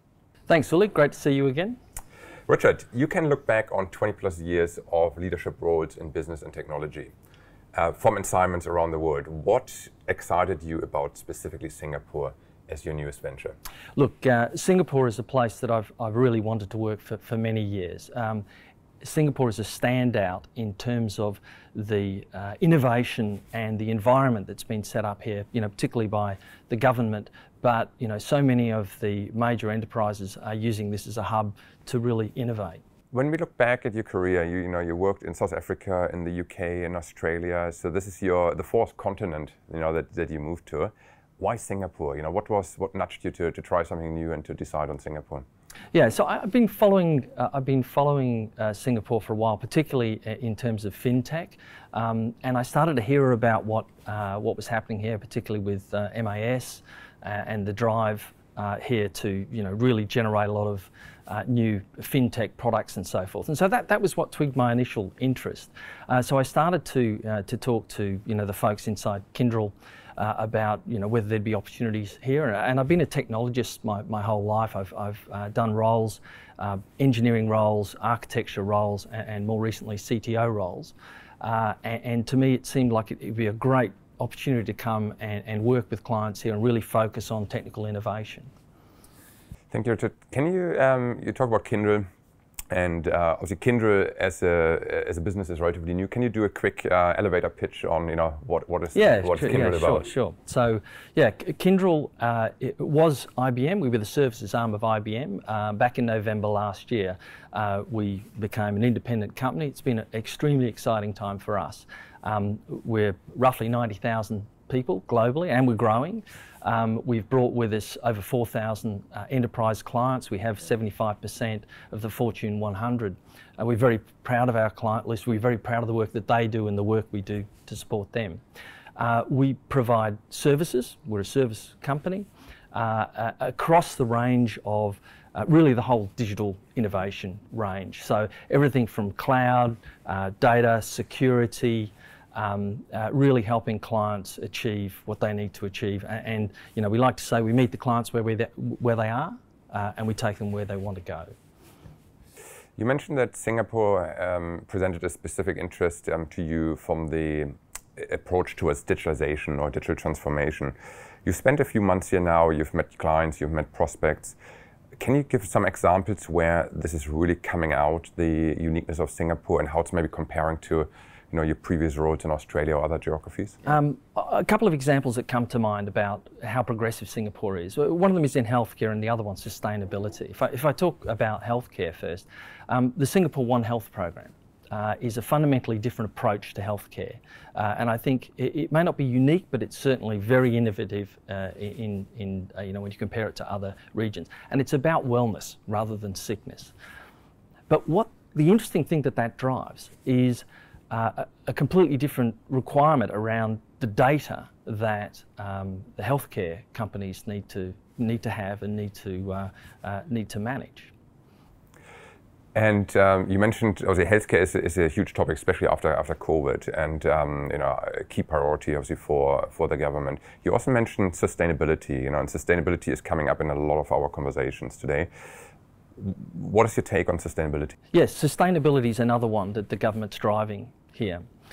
Thanks, Uli. Great to see you again. Richard, you can look back on 20 plus years of leadership roles in business and technology uh, from assignments around the world. What excited you about specifically Singapore as your newest venture? Look, uh, Singapore is a place that I've, I've really wanted to work for, for many years. Um, Singapore is a standout in terms of the uh, innovation and the environment that's been set up here, you know, particularly by the government. But you know, so many of the major enterprises are using this as a hub to really innovate. When we look back at your career, you, you know you worked in South Africa, in the UK, in Australia. So this is your the fourth continent, you know, that, that you moved to. Why Singapore? You know, what was what nudged you to, to try something new and to decide on Singapore? Yeah, so I've been following. Uh, I've been following uh, Singapore for a while, particularly uh, in terms of fintech, um, and I started to hear about what uh, what was happening here, particularly with uh, MAS uh, and the drive here to you know really generate a lot of new fintech products and so forth. And so that that was what twigged my initial interest. so I started to to talk to you know the folks inside Kyndryl uh, about you know whether there'd be opportunities here. And I've been a technologist my, my whole life. I've, I've uh, done roles, uh, engineering roles, architecture roles, and, and more recently CTO roles. Uh, and, and, to me, it seemed like it would be a great opportunity to come and, and work with clients here and really focus on technical innovation. Thank you, Richard. Can you um, you talk about Kyndryl? And uh, obviously, Kyndryl as a as a business is relatively new. Can you do a quick uh, elevator pitch on you know what what is yeah, what's yeah, about? Sure, sure. So yeah, Kyndryl uh, was IBM. We were the services arm of IBM. Uh, back in November last year, uh, we became an independent company. It's been an extremely exciting time for us. Um, we're roughly ninety thousand people globally, and we're growing. Um, we've brought with us over 4,000 uh, enterprise clients. We have 75% of the Fortune 100. Uh, we're very proud of our client list. We're very proud of the work that they do and the work we do to support them. Uh, we provide services. We're a service company uh, across the range of uh, really the whole digital innovation range. So everything from cloud, uh, data, security, um, uh, really helping clients achieve what they need to achieve. And, and, you know, we like to say we meet the clients where, we where they are uh, and we take them where they want to go. You mentioned that Singapore um, presented a specific interest um, to you from the approach towards digitalization or digital transformation. You've spent a few months here now, you've met clients, you've met prospects. Can you give some examples where this is really coming out, the uniqueness of Singapore, and how it's maybe comparing to you know, your previous roles in Australia or other geographies? Um, a couple of examples that come to mind about how progressive Singapore is. One of them is in healthcare and the other one's sustainability. If I, if I talk about healthcare first, um, the Singapore One Health program uh, is a fundamentally different approach to healthcare. Uh, and I think it, it, may not be unique, but it's certainly very innovative uh, in, in uh, you know, when you compare it to other regions. And it's about wellness rather than sickness. But what the interesting thing that that drives is uh, a completely different requirement around the data that um, the healthcare companies need to need to have and need to uh, uh, need to manage. And um, you mentioned obviously healthcare is, is, a huge topic, especially after after COVID, and um, you know a key priority obviously for for the government. You also mentioned sustainability, you know, and sustainability is coming up in a lot of our conversations today what is your take on sustainability? Yes, sustainability is another one that the government's driving here.